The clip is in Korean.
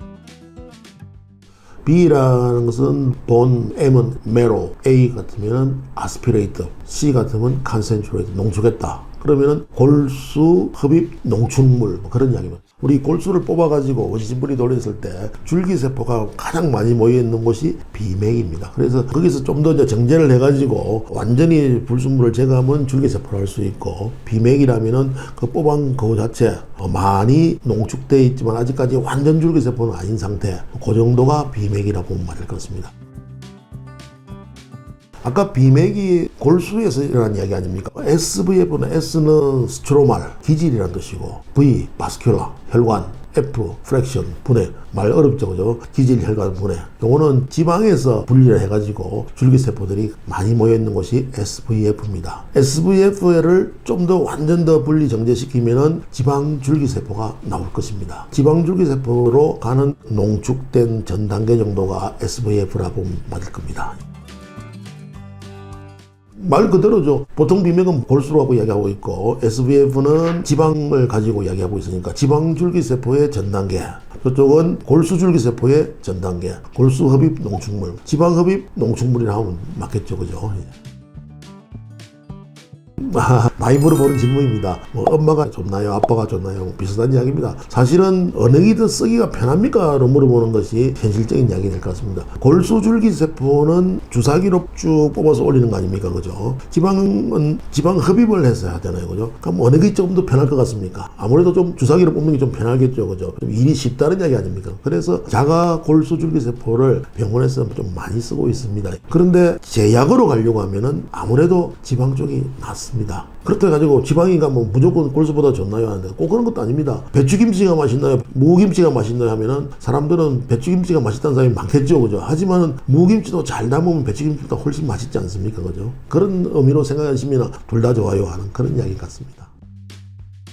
B라는 것은 본, M은 메로, A 같으면 아스피레이트, C 같으면 컨센트레이트, 농축했다. 그러면은 골수, 흡입, 농축물 뭐 그런 이야기입니다. 우리 골수를 뽑아가지고 원심분이 돌렸을 때 줄기세포가 가장 많이 모여있는 곳이 비맥입니다. 그래서 거기서 좀 더 정제를 해가지고 완전히 불순물을 제거하면 줄기세포를 할 수 있고 비맥이라면은 그 뽑은 그 자체 많이 농축되어 있지만 아직까지 완전 줄기세포는 아닌 상태 그 정도가 비맥이라고 보면 맞을 것 같습니다. 아까 비맥이 골수에서 일어난 이야기 아닙니까? SVF는 S는 스트로말, 기질이라는 뜻이고 V, 바스큘라, 혈관, F, 프랙션, 분해. 말 어렵죠, 그죠? 기질, 혈관, 분해. 요거는 지방에서 분리를 해가지고 줄기세포들이 많이 모여있는 곳이 SVF입니다. SVF를 좀 더 완전 더 분리 정제시키면은 지방 줄기세포가 나올 것입니다. 지방 줄기세포로 가는 농축된 전 단계 정도가 SVF라고 맞을 겁니다. 말 그대로죠. 보통 비맥은 골수라고 이야기하고 있고 SVF는 지방을 가지고 이야기하고 있으니까 지방 줄기세포의 전 단계. 저쪽은 골수 줄기세포의 전 단계. 골수 흡입 농축물. 지방 흡입 농축물이라 하면 맞겠죠, 그죠? 아, 나이 물어보는 질문입니다. 뭐 엄마가 좋나요? 아빠가 좋나요? 뭐 비슷한 이야기입니다. 사실은 어느 게더 쓰기가 편합니까? 로 물어보는 것이 현실적인 이야기 될 것 같습니다. 골수줄기 세포는 주사기로 쭉 뽑아서 올리는 거 아닙니까? 그죠? 지방은 지방 흡입을 해서 해야 되나요? 그죠? 그럼 어느 게 조금 더 편할 것 같습니까? 아무래도 좀 주사기로 뽑는 게 좀 편하겠죠. 그죠? 좀 일이 쉽다는 이야기 아닙니까? 그래서 자가 골수줄기 세포를 병원에서 좀 많이 쓰고 있습니다. 그런데 제약으로 가려고 하면은 아무래도 지방 쪽이 낫습니다. 그렇다 가지고 지방이가 뭐 무조건 골수보다 좋나요? 하는데 꼭 그런 것도 아닙니다. 배추김치가 맛있나요? 무김치가 맛있나요? 하면은 사람들은 배추김치가 맛있다는 사람이 많겠죠. 그죠? 하지만 무김치도 잘 담으면 배추김치보다 훨씬 맛있지 않습니까? 그죠? 그런 의미로 생각하시면 둘 다 좋아요 하는 그런 이야기 같습니다.